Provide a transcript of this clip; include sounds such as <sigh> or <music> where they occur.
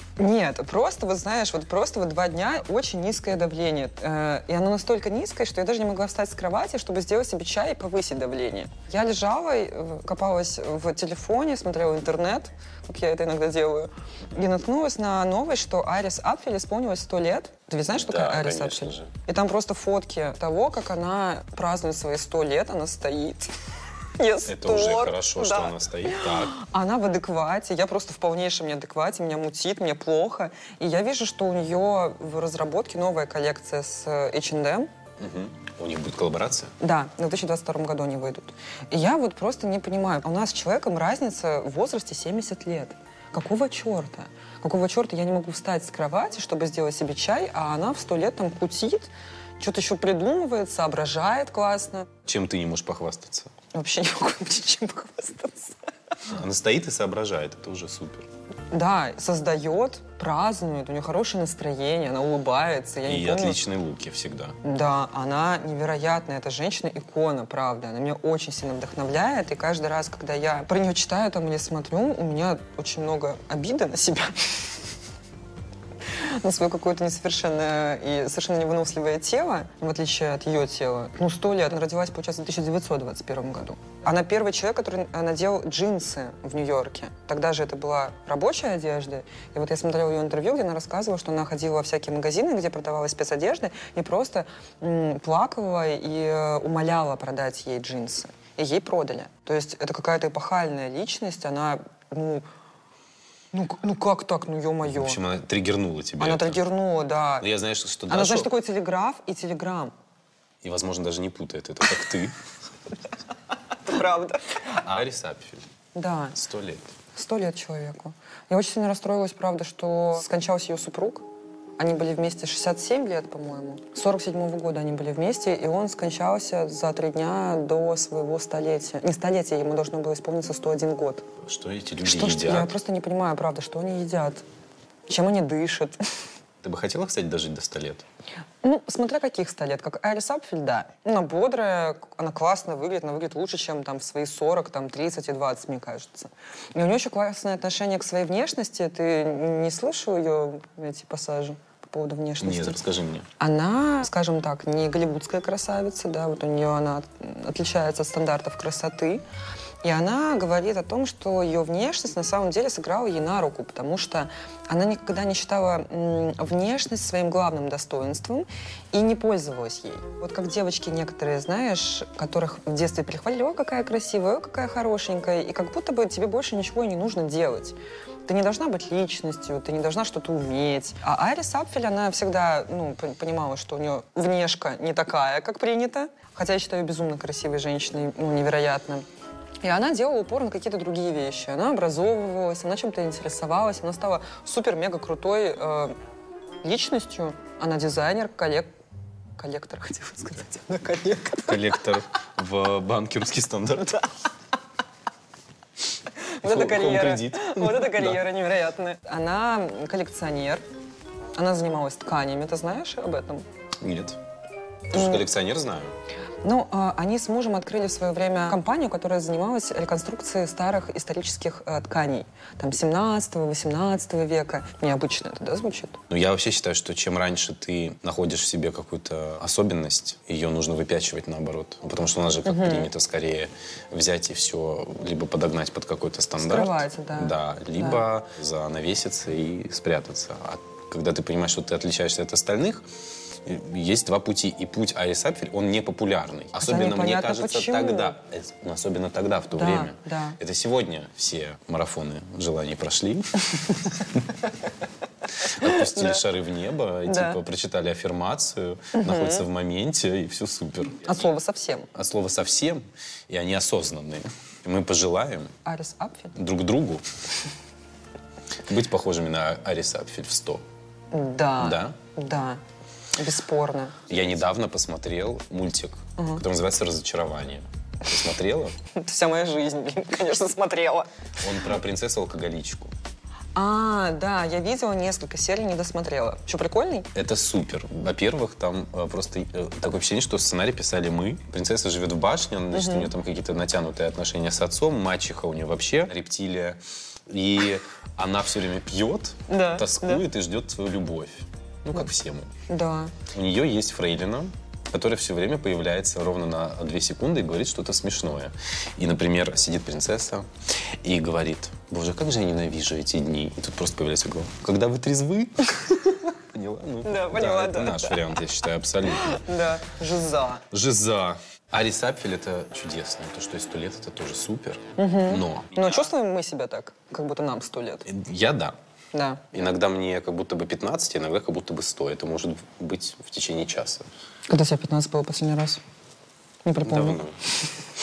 Нет, просто, вот знаешь, вот просто вот два дня очень низкое давление. Э, И оно настолько низкое, что я даже не могла встать с кровати, чтобы сделать себе чай и повысить давление. Я лежала, и, э, копалась в телефоне, смотрела интернет, как я это иногда делаю, и наткнулась на новость, что Айрис Апфель исполнилось сто лет. Ты знаешь, что Да, такая Айрис конечно Апфель? же. И там просто фотки того, как она празднует свои сто лет, она стоит. <laughs> Ей Это 100, уже хорошо, что да. она стоит так. Она в адеквате, я просто в полнейшем неадеквате, меня мутит, мне плохо. И я вижу, что у нее в разработке новая коллекция с э, H&M. Мгм. У них будет коллаборация? Да, в 2022 году они выйдут. И я вот просто не понимаю, у нас с человеком разница в возрасте 70 лет. Какого черта? Какого черта я не могу встать с кровати, чтобы сделать себе чай, а она в 100 лет там кутит, что-то еще придумывает, соображает классно. Чем ты не можешь похвастаться? <laughs> Вообще не могу ничем похвастаться. Она стоит и соображает, это уже супер. Да, создает, празднует, у нее хорошее настроение, она улыбается. Я не И помню, отличные луки всегда. Да, она невероятная, эта женщина икона, правда. Она меня очень сильно вдохновляет, и каждый раз, когда я про нее читаю там или смотрю, у меня очень много обиды на себя. На свое какое-то несовершенное и совершенно невыносливое тело, в отличие от ее тела. Ну, сто лет. Она родилась, получается, в 1921 году. Она первый человек, который надел джинсы в Нью-Йорке. Тогда же это была рабочая одежда. И вот я смотрела ее интервью, где она рассказывала, что она ходила во всякие магазины, где продавалась спецодежда, и просто м, плакала и э, умоляла продать ей джинсы. И ей продали. То есть это какая-то эпохальная личность, она, ну, ну, к- ну как так, ну В ё-моё. общем, она триггернула тебя. Она это. триггернула, да. Но Я знаю, что, что Она, Дашу- знаешь, что такое телеграф и телеграм. и, возможно, даже не путает это, как <laughs> ты. Это правда. А Арис Апфель. Да, Сто лет. сто лет человеку. Я очень сильно расстроилась, правда, что скончался ее супруг. Они были вместе 67 лет, по-моему. 47 года они были вместе, и он скончался за три дня до своего столетия. Не столетия, ему должно было исполниться 101 год. Что эти люди Что ж- я едят? просто не понимаю, правда, что они едят, чем они дышат. Ты бы хотела, кстати, дожить до 100 лет? Ну, смотря каких 100 лет. Как Айрис Апфель, да. Она бодрая, к- она классно выглядит, она выглядит лучше, чем там в свои 40, там 30 и 20, мне кажется. И у нее еще классное отношение к своей внешности. Ты не слышал ее эти пассажи по поводу внешности? Нет, расскажи мне. Она, скажем так, не голливудская красавица, да, вот у нее она от- отличается от стандартов красоты. И она говорит о том, что ее внешность на самом деле сыграла ей на руку, потому что она никогда не считала м, внешность своим главным достоинством и не пользовалась ей. Вот как девочки некоторые, знаешь, которых в детстве перехвалили, о, какая красивая, о, какая хорошенькая, и как будто бы тебе больше ничего и не нужно делать. Ты не должна быть личностью, ты не должна что-то уметь. А Айрис Апфель, она всегда ну, пон- понимала, что у нее внешка не такая, как принято. Хотя я считаю ее безумно красивой женщиной, ну, невероятно. И она делала упор на какие-то другие вещи. Она образовывалась, она чем-то интересовалась, она стала супер-мега крутой э, личностью. Она дизайнер, коллег... коллектор, <laughs> хотела сказать. Она коллектор. Коллектор в банке «Русский стандарт». <laughs> Вот это Хоум- карьера. хоум-кредит. <laughs> Вот это Да. карьера невероятная. Она коллекционер. Она занималась тканями, ты знаешь об этом? Нет. Ты же коллекционер, знаю. Ну, а, они с мужем открыли в свое время компанию, которая занималась реконструкцией старых исторических э, тканей. Там 17-18 века. Необычно это, да, звучит? Но Ну, я вообще считаю, что чем раньше ты находишь в себе какую-то особенность, ее нужно выпячивать наоборот. Потому что у нас же как принято скорее взять и все либо подогнать под какой-то стандарт. Скрывать, да. Да, либо занавеситься и спрятаться. А когда ты понимаешь, что ты отличаешься от остальных, и- есть два пути. И путь Арис Апфель, он не популярный. Особенно, мне непонятно кажется, А почему. тогда. Э, ну, Особенно тогда, в то Да, время. да. Это сегодня все марафоны желаний прошли. Отпустили шары в небо, и, Да. типа прочитали аффирмацию, находятся в моменте, и все супер. От слова совсем. От слова совсем, и они осознанные. И Мы пожелаем Арис Апфель? друг другу быть похожими на Ариса Апфель в 100. Да. Да? Да. Бесспорно. <laughs> Я недавно посмотрел мультик, который называется «Разочарование». Ты смотрела? Это вся моя жизнь, блин, конечно, смотрела. Он про принцессу-алкоголичку. А, да, я видела несколько серий, не досмотрела. Что, прикольный? Это супер. Во-первых, там э, просто э, такое ощущение, что сценарий писали мы. Принцесса живет в башне, она, значит, у нее там какие-то натянутые отношения с отцом, мачеха у нее вообще рептилия. И она все время пьет, Да, тоскует и ждет свою любовь. Ну, как все мы. Да. У нее есть фрейлина, которая все время появляется ровно на две секунды и говорит что-то смешное. И, например, сидит принцесса и говорит, боже, как же я ненавижу эти дни. И тут просто появляется голова. Когда вы трезвы? <laughs> Поняла? Ну, Да, поняла, Это да, наш вариант, я считаю, абсолютно. Да. Жиза. Жиза. Арис Апфель — это чудесно. То, что ей сто лет, это тоже супер. Но Но Ну, чувствуем мы себя так, как будто нам сто лет. я — да. Да. Иногда мне как будто бы 15, иногда как будто бы 100. Это может быть в течение часа. Когда тебе 15 было последний раз? Не припомню. Давно.